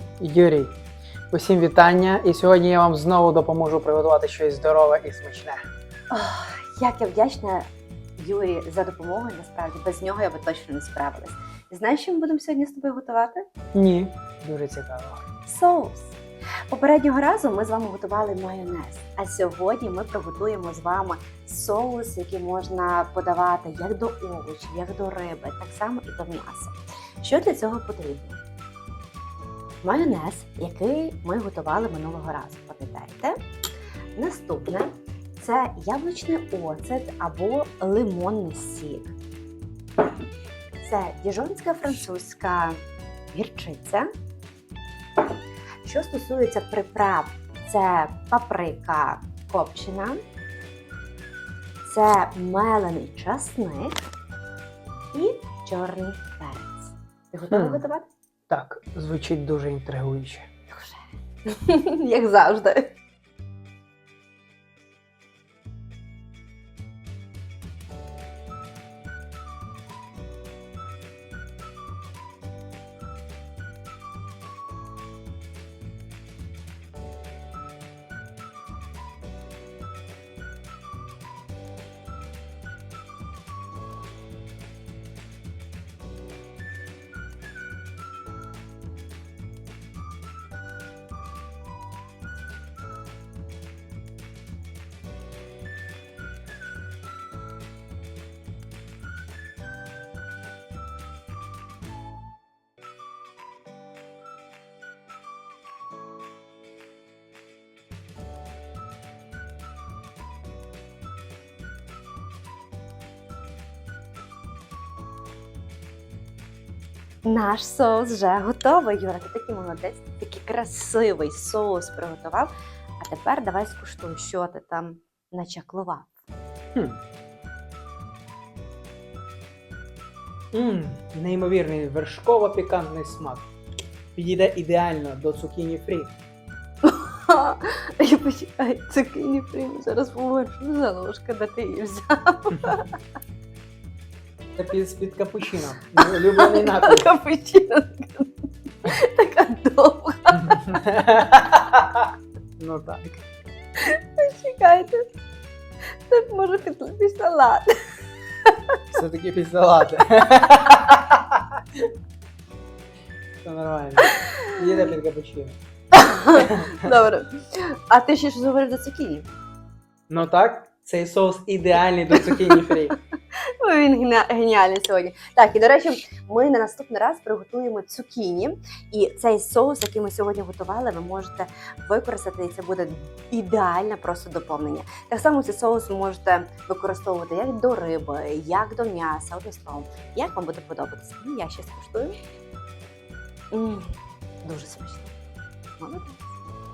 Юрій, усім вітання! І сьогодні я вам знову допоможу приготувати щось здорове і смачне. Ох, як я вдячна Юрі за допомогу. Насправді без нього я би точно не справилась. Знаєш, що ми будемо сьогодні з тобою готувати? Ні, дуже цікаво. Соус. Попереднього разу ми з вами готували майонез. А сьогодні ми приготуємо з вами соус, який можна подавати як до овочів, як до риби, так само і до м'яса. Що для цього потрібно? Майонез, який ми готували минулого разу, пам'ятаєте? Наступне це яблучний оцет або лимонний сік. Це діжонська французька гірчиця. Що стосується приправ, це паприка копчена, це мелений часник і чорний перець. Ти готовий готувати? Так, звучить дуже інтригуюче. Дуже. Як завжди. Наш соус вже готовий. Юра, ти такий молодець, ти такий красивий соус приготував. А тепер давай скуштуй, що ти там начаклував. Хм. Мм, неймовірний вершково-пікантний смак. Підійде ідеально до цукіні фрі. Я почекай, цукіні прийму зараз що за ложка, де ти її взяв. Це під, капучино. Мій Улюблений напій. Капучино така довга. ну так. Чекайте. Це може під, салат. Все-таки під салати. Все нормально. Їде під капучино. Добре. А ти ще щось говорив за цукіні? Ну так, цей соус ідеальний до цукіні фрі. Він геніальний сьогодні. Так, і до речі, ми на наступний раз приготуємо цукіні. І цей соус, який ми сьогодні готували, ви можете використати, і це буде ідеальне просто доповнення. Так само цей соус можете використовувати як до риби, як до м'яса, одним словом, як вам буде подобатися. Ну, я ще скуштую. Дуже смачно. Молодець.